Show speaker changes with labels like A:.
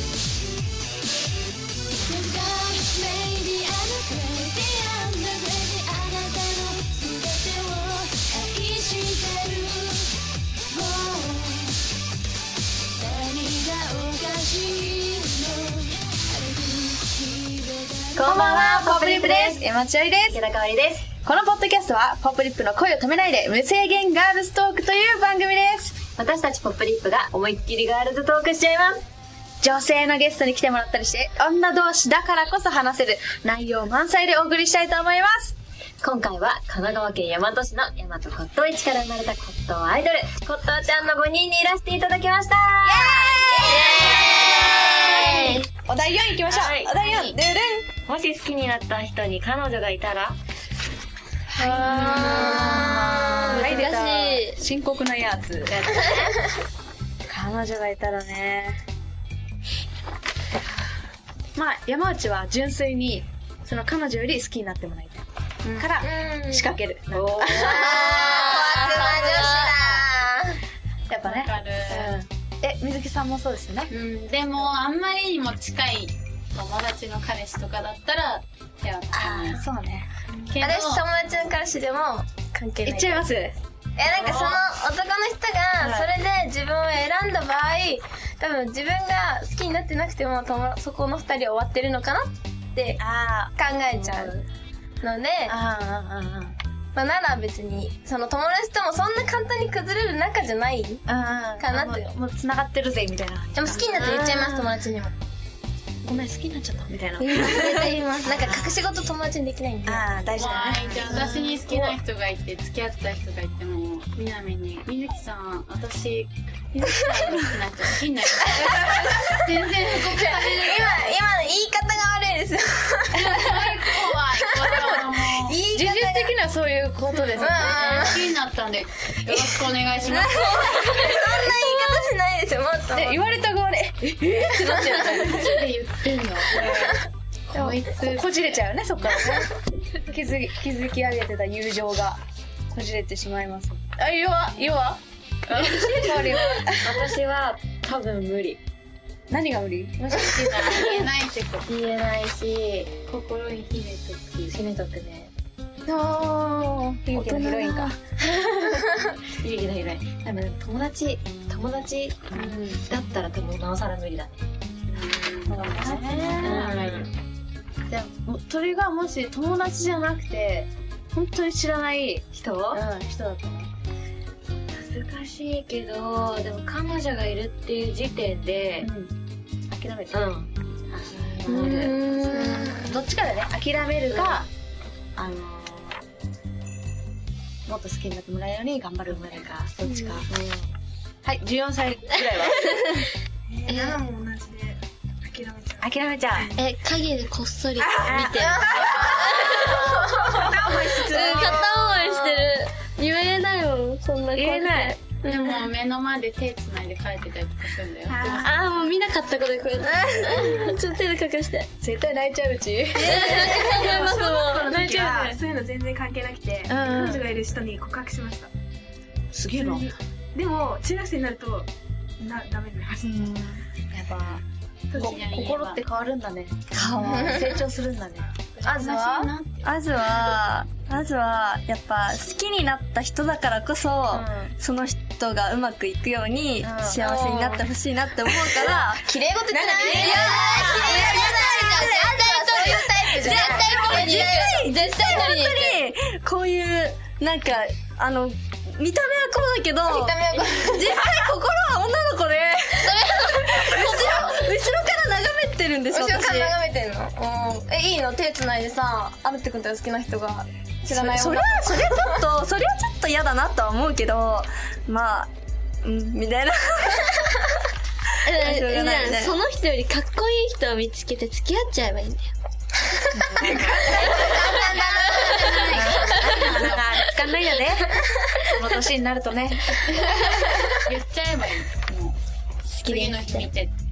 A: こんばんは、ポップリップです。山千代です。
B: 田香織です
A: このポッドキャストは、ポップリップの声を止めないで、無制限ガールストークという番組です。
B: 私たちポップリップが思いっきりガールズトークしちゃいます
A: 女性のゲストに来てもらったりして、女同士だからこそ話せる内容満載でお送りしたいと思います。
B: 今回は神奈川県大和市の大和骨董市から生まれた骨董アイドル骨董ちゃんの5人にいらしていただきましたイエーイ
A: お題4いきましょう。
B: はい
A: お題4、
B: はい
A: ルル
B: もし好きになった人に彼女がいたら
A: ン。は
B: ー難
A: しい。深刻なやつ。彼女がいたらね。まあ、山内は純粋に、その彼女より好きになってもらいたい。から、仕掛ける。
B: おお
A: やっぱね。うん、え、水木さんもそうですよね。
C: うん、でもあんまりにも近い友達の彼氏とかだったら手は出さない
A: そうね。
C: けど
D: 私友達の彼氏でも関係
A: い
D: な
A: っ
D: い
A: ちゃいます。
D: えなんかその男の人がそれで自分を選んだ場合多分自分が好きになってなくてもともそこの2人終わってるのかなって
A: あ
D: 考えちゃうので、
A: あ。ああ、
D: まあ、なら別にその友達ともそんな簡単に崩れる仲じゃないで
A: ああ。
D: かなって
A: あもう繋がってるぜ、みたいな。
D: も好きになって言っちゃいます友達にも
A: ごめん、好きになっちゃった、みたいな。
D: 絶対言いますなんか隠し事友達にできないんで
A: ああ、大事だ
C: は
A: ね。
C: いじゃあ私に好きな人がいて付き合ってた人がいてもみなみに「みずきさん私みずきさんの好きな人好きになりたい」全然不告される
D: 今今の言い方が悪いですよ
C: 怖い怖いもう
D: 言い
A: 技
D: 方
A: 術的にはそういうことですね。
C: 好きになったんでよろしくお願いします
D: そんな言い方しないですよもっと
A: で言われた側で、えええってなっちゃう。
C: マジで言ってんのこれこいつ
A: こじれちゃうね、そっから ね。気づき、築き上げてた友情が、こじれてしまいます。あ、言わ、言わ。香りは
B: 私は多分無理
A: 何が無理
C: もし好きなら言えないってこ
B: 言えないし
C: と心に秘めとき
B: 決めとくね
A: ああ、ピンクのヒロインか。
B: 勇気のいないでも友達友達だったら多分なおさら無理だね
C: そうね
A: でもそれがもし友達じゃなくて本当に知らない、
B: 人
A: 人だったら
B: 難しいけどでも彼女がいるっていう時点で
A: 諦めて
B: うん
D: う
B: うん
D: ーん
A: どっちかだよね諦めるか、あのーもっと好きになってもらえるように頑張るまでかどっちか、はい14歳ぐらい は諦めちゃう
E: え、影でこっそり見て。
A: 普通
E: うん片思いしてる。言えないもん、そんな
A: 言え
E: い。
A: ない
C: でも目の前で手つないで帰ってたりとかするんだよ。
E: あー、もう見なかったことにこうや って。ちょっと手で隠して。
A: 絶対泣いちゃううち
E: 考えますもん。
F: 大丈夫そういうの全然関係なくて、彼女がいる人に告白しました
A: すげえなやっ
F: でも中学生になるとなダメになりました
A: ぱこ
C: 突然言えば
A: 心って変わるんだね成長するんだね
D: あずは
C: なって
G: まずは、まずは、やっぱ好きになった人だからこそ、その人がうまくいくように、幸せになってほしいなって思うから、
D: 綺麗事じゃないいやー綺麗事じゃない絶対そういうタイプじゃない
E: 絶対取りに行く。
G: 本当に、こういう、なんか、あの、見た目はこうだけ
D: 見た目
G: ど、
D: は
G: 実際心は女の子で、後ろ、後ろから眺めてるんです
D: 後
G: よ、
D: ろ
G: 私
D: か。ら眺めてんのうんえいいの手繋いでさあるってことは好きな人が知らない
G: それ
D: 女
G: は、それはちょっと、それはちょっと嫌だなとは思うけど、まあ、うん、みたいな。しょうがないね
E: その人よりかっこいい人を見つけて付き合っちゃえばいいんだよ。
A: つかんないよねこの年になるとね
C: 言っちゃえばいい。もう
E: 好き
C: 次の日見て